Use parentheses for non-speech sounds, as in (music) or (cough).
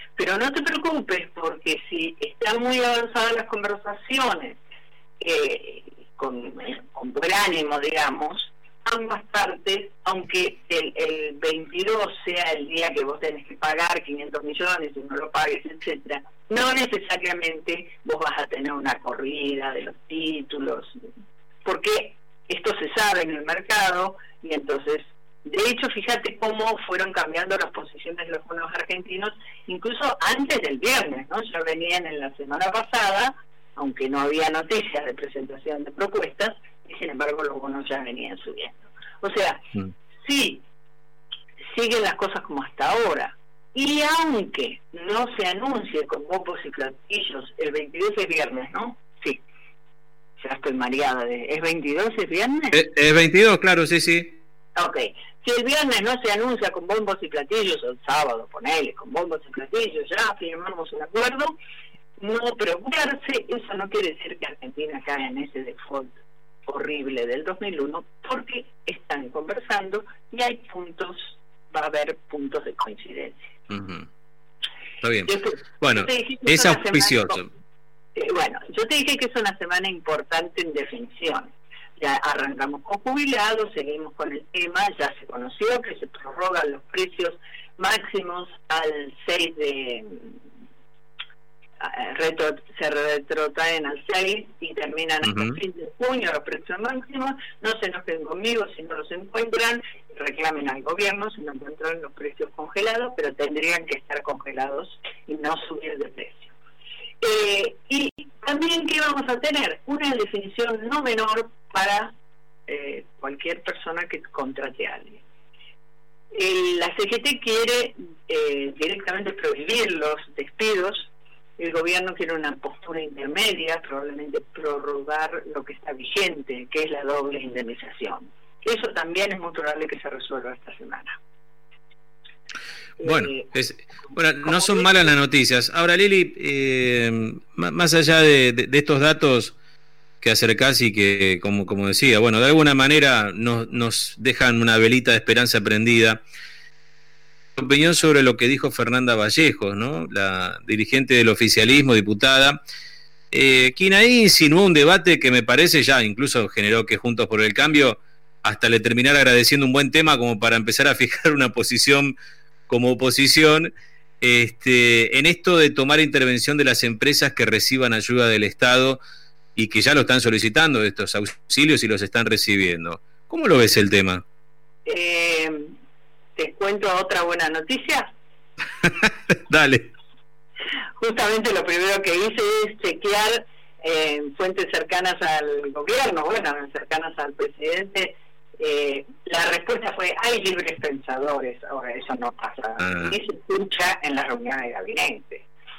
Pero no te preocupes, porque si están muy avanzadas las conversaciones, eh, con, con buen ánimo, digamos, ambas partes, aunque el, el 22 sea el día que vos tenés que pagar 500 millones y no lo pagues, etcétera, no necesariamente vos vas a tener una corrida de los títulos, porque esto se sabe en el mercado y entonces de hecho, fíjate cómo fueron cambiando las posiciones de los bonos argentinos, incluso antes del viernes, ¿no? Ya venían en la semana pasada, aunque no había noticias de presentación de propuestas, y sin embargo los bonos ya venían subiendo. O sea, mm. sí, siguen las cosas como hasta ahora. Y aunque no se anuncie con bombos y platillos el 22 de viernes, ¿no? Sí. Ya estoy mareada de... ¿Es 22 es viernes? Eh, es, 22, claro, sí, sí. Ok. Si el viernes no se anuncia con bombos y platillos, o el sábado, ponele, con bombos y platillos, ya firmamos un acuerdo, no preocuparse, eso no quiere decir que Argentina caiga en ese default horrible del 2001, porque están conversando y hay puntos, va a haber puntos de coincidencia. Está bien. bueno, es auspicioso. Eh, bueno, yo te dije que es una semana importante en definición ya arrancamos con jubilados, seguimos con el tema, ya se conoció que se prorrogan los precios máximos al 6 de retro, se retrotraen al 6 y terminan hasta el fin de junio los precios máximos, no se enojen conmigo si no los encuentran, reclamen al gobierno si no encuentran los precios congelados, pero tendrían que estar congelados y no subir de precio. Eh, y también, ¿qué vamos a tener? Una definición no menor para eh, cualquier persona que contrate a alguien. la CGT quiere eh, directamente prohibir los despidos, el gobierno quiere una postura intermedia, probablemente prorrogar lo que está vigente, que es la doble indemnización. Eso también es muy probable que se resuelva esta semana. Bueno, eh, bueno no son malas las noticias. Ahora, Lili, eh, más allá de, estos datos que acercás y que, como, como decía, bueno, de alguna manera nos, nos dejan una velita de esperanza prendida. Opinión sobre lo que dijo Fernanda Vallejos, ¿no? la dirigente del oficialismo, diputada, eh, quien ahí insinuó un debate que me parece ya incluso generó que Juntos por el Cambio hasta le terminara agradeciendo un buen tema como para empezar a fijar una posición como oposición este, en esto de tomar intervención de las empresas que reciban ayuda del Estado y que ya lo están solicitando, estos auxilios y los están recibiendo. ¿Cómo lo ves el tema? Eh, ¿Te cuento otra buena noticia? (laughs) Dale. Justamente lo primero que hice es chequear en eh, fuentes cercanas al gobierno, bueno, cercanas al presidente, eh, la respuesta fue, hay libres pensadores. Ahora, eso no pasa. Ah. Y se escucha en la reunión de gabinete.